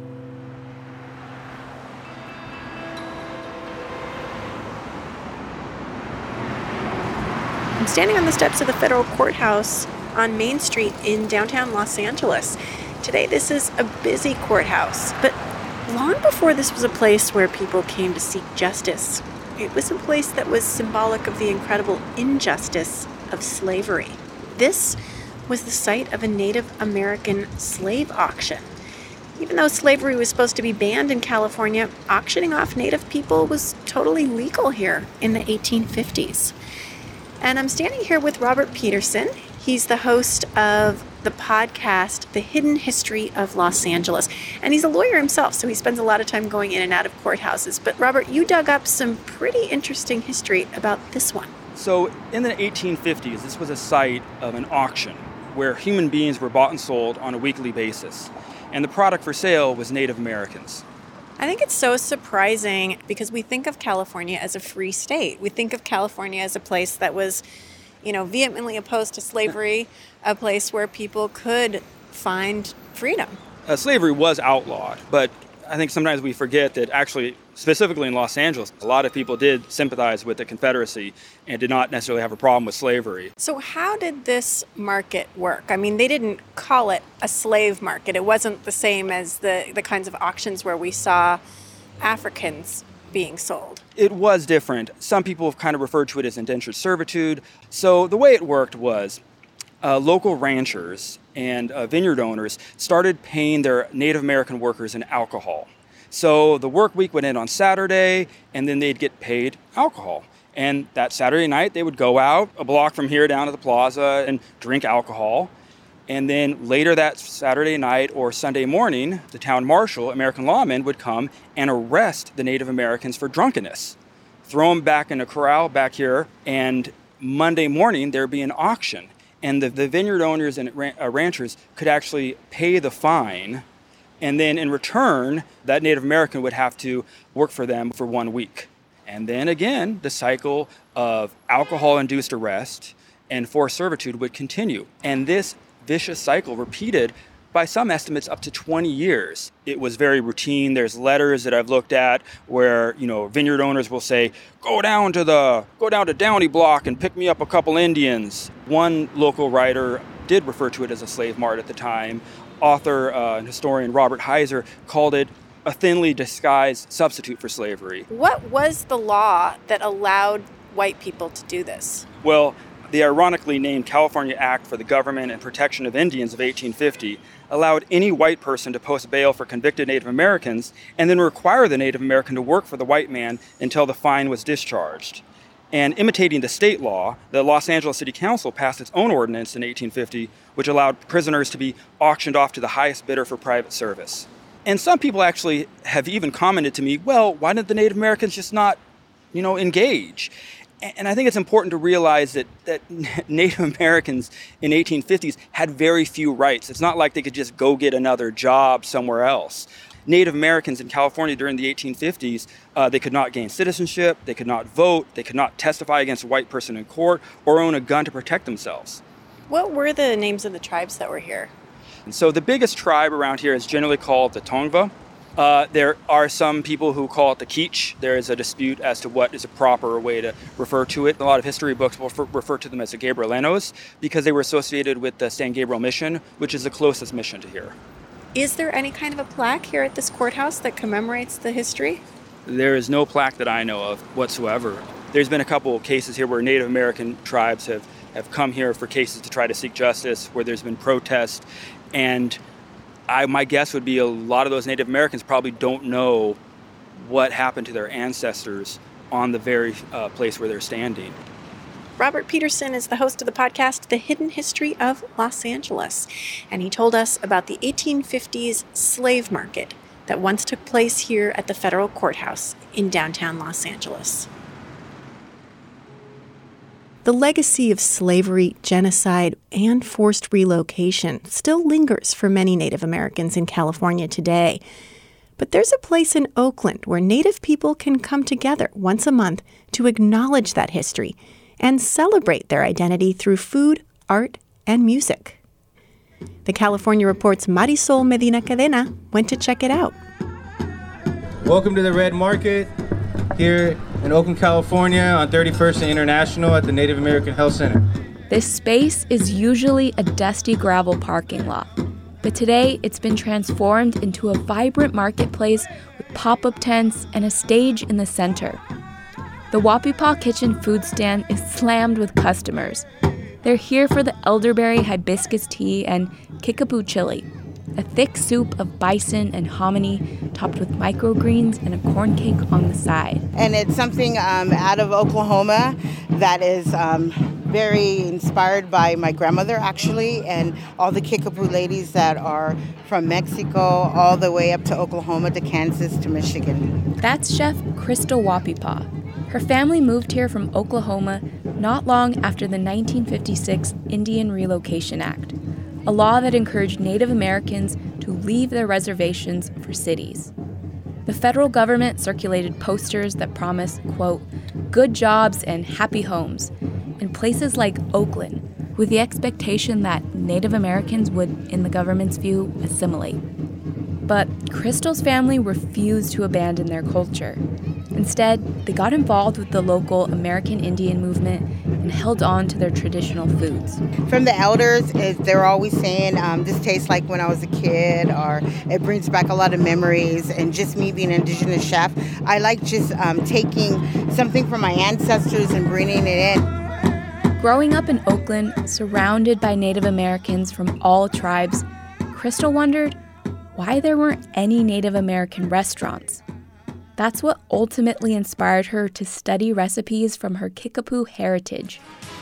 I'm standing on the steps of the federal courthouse on Main Street in downtown Los Angeles. Today, this is a busy courthouse, but long before this was a place where people came to seek justice, it was a place that was symbolic of the incredible injustice of slavery. This was the site of a Native American slave auction. Even though slavery was supposed to be banned in California, auctioning off Native people was totally legal here in the 1850s. And I'm standing here with Robert Peterson. He's the host of the podcast, The Hidden History of Los Angeles. And he's a lawyer himself, so he spends a lot of time going in and out of courthouses. But Robert, you dug up some pretty interesting history about this one. So, in the 1850s, this was a site of an auction where human beings were bought and sold on a weekly basis. And the product for sale was Native Americans. I think it's so surprising because we think of California as a free state. We think of California as a place that was, you know, vehemently opposed to slavery, a place where people could find freedom. Uh, slavery was outlawed, but I think sometimes we forget that actually, specifically in Los Angeles, a lot of people did sympathize with the Confederacy and did not necessarily have a problem with slavery. So, how did this market work? I mean, they didn't call it a slave market. It wasn't the same as the, the kinds of auctions where we saw Africans being sold. It was different. Some people have kind of referred to it as indentured servitude. So, the way it worked was uh, local ranchers and uh, vineyard owners started paying their Native American workers in alcohol. So the work week would end on Saturday, and then they'd get paid alcohol. And that Saturday night, they would go out a block from here down to the plaza and drink alcohol. And then later that Saturday night or Sunday morning, the town marshal, American lawmen, would come and arrest the Native Americans for drunkenness. throw them back in a corral back here, and Monday morning there'd be an auction. And the, the vineyard owners and ran, uh, ranchers could actually pay the fine, and then in return, that Native American would have to work for them for one week. And then again, the cycle of alcohol induced arrest and forced servitude would continue. And this vicious cycle repeated by some estimates up to 20 years. It was very routine. There's letters that I've looked at where, you know, vineyard owners will say, "Go down to the go down to Downey Block and pick me up a couple Indians." One local writer did refer to it as a slave mart at the time. Author uh, and historian Robert Heizer called it a thinly disguised substitute for slavery. What was the law that allowed white people to do this? Well, the ironically named California Act for the Government and Protection of Indians of 1850 allowed any white person to post bail for convicted Native Americans and then require the Native American to work for the white man until the fine was discharged. And imitating the state law, the Los Angeles City Council passed its own ordinance in 1850, which allowed prisoners to be auctioned off to the highest bidder for private service. And some people actually have even commented to me, well, why didn't the Native Americans just not, you know, engage? And I think it's important to realize that, that Native Americans in 1850s had very few rights. It's not like they could just go get another job somewhere else. Native Americans in California during the 1850s, uh, they could not gain citizenship, they could not vote, they could not testify against a white person in court, or own a gun to protect themselves. What were the names of the tribes that were here? And so the biggest tribe around here is generally called the Tongva. Uh, there are some people who call it the Kizh. There is a dispute as to what is a proper way to refer to it. A lot of history books will refer to them as the Gabrielinos because they were associated with the San Gabriel mission, which is the closest mission to here. Is there any kind of a plaque here at this courthouse that commemorates the history? There is no plaque that I know of whatsoever. There's been a couple of cases here where Native American tribes have, have come here for cases to try to seek justice, where there's been protest, and I, my guess would be a lot of those Native Americans probably don't know what happened to their ancestors on the very uh, place where they're standing. Robert Peterson is the host of the podcast, The Hidden History of Los Angeles, and he told us about the 1850s slave market that once took place here at the federal courthouse in downtown Los Angeles. The legacy of slavery, genocide, and forced relocation still lingers for many Native Americans in California today. But there's a place in Oakland where Native people can come together once a month to acknowledge that history and celebrate their identity through food, art, and music. The California Report's Marisol Medina Cadena went to check it out. Welcome to the Red Market here in Oakland, California on 31st and International at the Native American Health Center. This space is usually a dusty gravel parking lot, but today it's been transformed into a vibrant marketplace with pop up tents and a stage in the center. The Wahpepah Kitchen food stand is slammed with customers. They're here for the elderberry hibiscus tea and kickapoo chili, a thick soup of bison and hominy topped with microgreens and a corn cake on the side. And it's something um, out of Oklahoma that is um, very inspired by my grandmother, actually, and all the Kickapoo ladies that are from Mexico all the way up to Oklahoma to Kansas to Michigan. That's Chef Crystal Wahpepah. Her family moved here from Oklahoma not long after the 1956 Indian Relocation Act a law that encouraged Native Americans to leave their reservations for cities. The federal government circulated posters that promised, quote, good jobs and happy homes in places like Oakland, with the expectation that Native Americans would, in the government's view, assimilate. But Crystal's family refused to abandon their culture. Instead, they got involved with the local American Indian movement and held on to their traditional foods. From the elders, they're always saying, um, This tastes like when I was a kid, or it brings back a lot of memories. And just me being an indigenous chef, I like just um, taking something from my ancestors and bringing it in. Growing up in Oakland, surrounded by Native Americans from all tribes, Crystal wondered why there weren't any Native American restaurants. That's what ultimately inspired her to study recipes from her Kickapoo heritage.